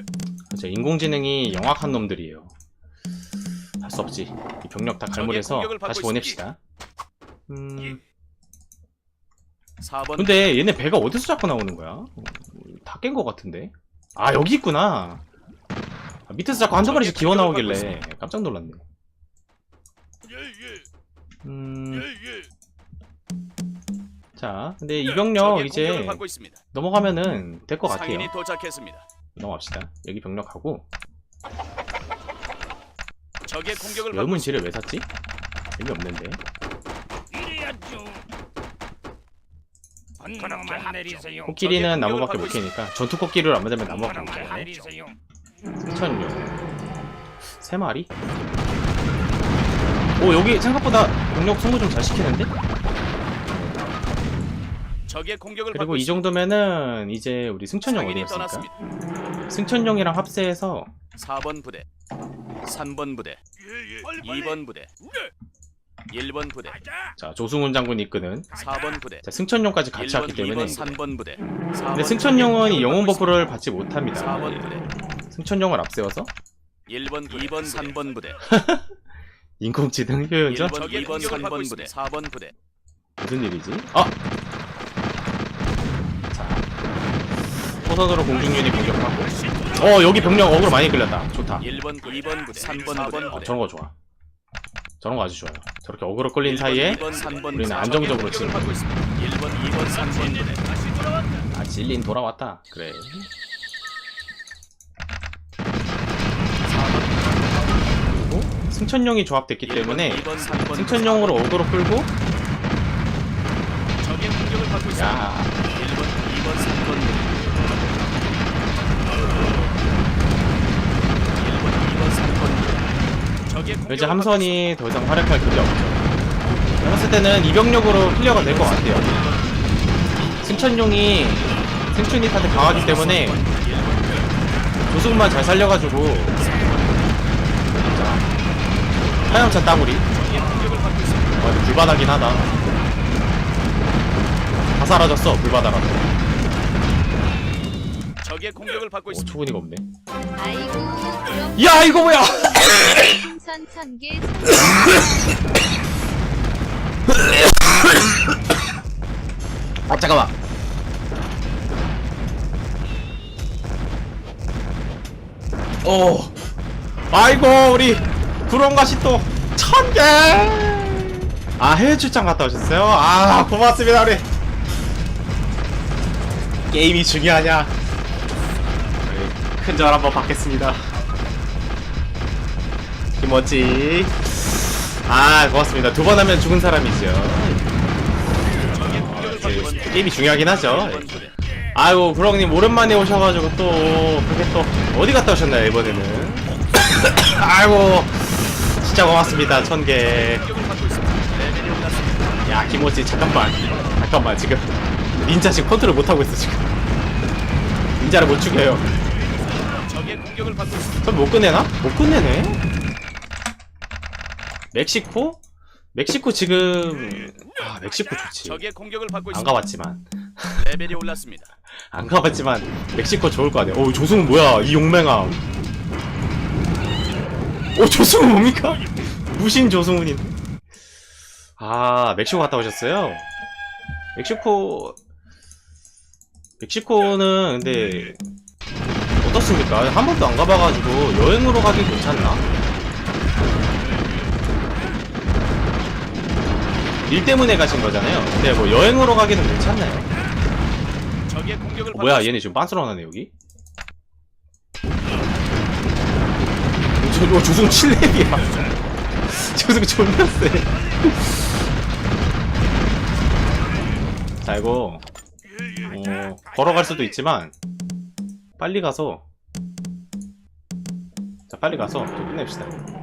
진짜 인공지능이 영악한 놈들이에요. 할 수 없지. 이 병력 다 갈무리해서 공격을 받고 다시. 보냅시다. 음. 4번 근데 얘네 배가 어디서 자꾸 나오는 거야 다깬거 같은데 아 여기 있구나 아, 밑에서 자꾸 한두 마리씩 기어 나오길래 깜짝 놀랐네. 음. 자, 근데 이 병력 적의 이제 넘어가면은 될 것 같아요. 넘어갑시다. 여기 병력하고 적의 공격을 받고 여문 있습니다 지를 왜 샀지? 의미 없는데. 이래야죠. 번거로만 내리세요. 코끼리는 적의 나무밖에 못 캐니까 전투 코끼리를 안 맞으면 나무밖에 못 캐네. 내리세요. 승천요. 세 마리? 오 여기 생각보다 병력 소모 좀 잘 시키는데? 그리고 이 정도면은 이제 우리 승천용 어디? 떠났습니다 승천용이랑 합세해서 4번 부대 3번 부대 예예. 빨리 빨리. 2번 부대 1번 부대 자! 조승훈 장군이 이끄는 4번 부대 자, 승천용까지 같이 1번, 왔기 때문에 2번, 3번 부대 근데 승천용은 이 영웅 버프를 받지 못합니다. 4번 부대. 승천용을 앞세워서? 1번 2번 3번 부대. 인공지능 1번 2번 3번 부대 4번 부대. 무슨 일이지? 아! 자 호선으로 공중윤이 공격하고. 어 여기 병력 어그로 많이 끌렸다. 좋다. 1번 2번 부대 3번 부대. 어, 저런 거 좋아 저런 거 아주 좋아요. 저렇게 어그로 끌린 사이에 2번 3번 우리는 안정적으로 지금 받고 있습니다. 1번 2번 3번. 부대 아 진린 돌아왔다. 그래. 그리고 승천용이 조합됐기 때문에 2번 3번. 승천용으로 어그로 끌고 적의 공격을 받고 있습니다. 야 이제 함선이 더 이상 활약할 그게 없죠. 제가 봤을 때는 이병력으로 클리어가 될 것 같아요. 승천용이 승춘이한테 강하기 때문에 조승만 잘 살려가지고. 자 하영찬 따구리. 아 근데 불바다긴 하다. 다 사라졌어 불바다라서 적의 공격을 받고 오 있습니다. 초근이가 없네. 야 이거 뭐야 선 천개 아 잠깐만. 오. 아이고 우리 구렁가시 또 천개. 아 해외 출장 갔다 오셨어요? 아 고맙습니다 우리. 게임이 중요하냐? 큰절 한번 받겠습니다 김어찌 아 고맙습니다 두 번 하면 죽은 사람이죠 예, 게임이 중요하긴 하죠. 1번 부대 아이고 구렁님 오랜만에 오셔가지고 또 그게 또 어디 갔다 오셨나요 이번에는? 아이고 진짜 고맙습니다 천 개. 야 김호지 잠깐만 잠깐만 지금 닌자 지금 컨트롤 못 하고 있어 지금. 닌자를 못 죽여요. 적의 공격을 받고 있습니다 전못 끝내나? 못 끝내네. 멕시코? 멕시코 지금 아 멕시코 좋지. 적의 공격을 받고 안 있습니다 가봤지만. 레벨이 올랐습니다 안 가봤지만 멕시코 좋을 거 아니야. 오 조승우 뭐야 이 용맹함. 오 조승우 뭡니까? 무신 조승우님. 아 멕시코 갔다 오셨어요? 멕시코 멕시코는 근데 어떻습니까? 한 번도 안 가봐가지고 여행으로 가기 괜찮나? 일 때문에 가신 거잖아요. 근데 뭐 여행으로 가기는 괜찮나요? 적의 공격을 받고 뭐야 있습니다. 얘네 지금 빤스러 나네 여기 저, 어, 조승 7렙이야 조승 존나 세 자 이거 어, 걸어갈 수도 있지만 빨리 가서 자 빨리 가서 좀 끝냅시다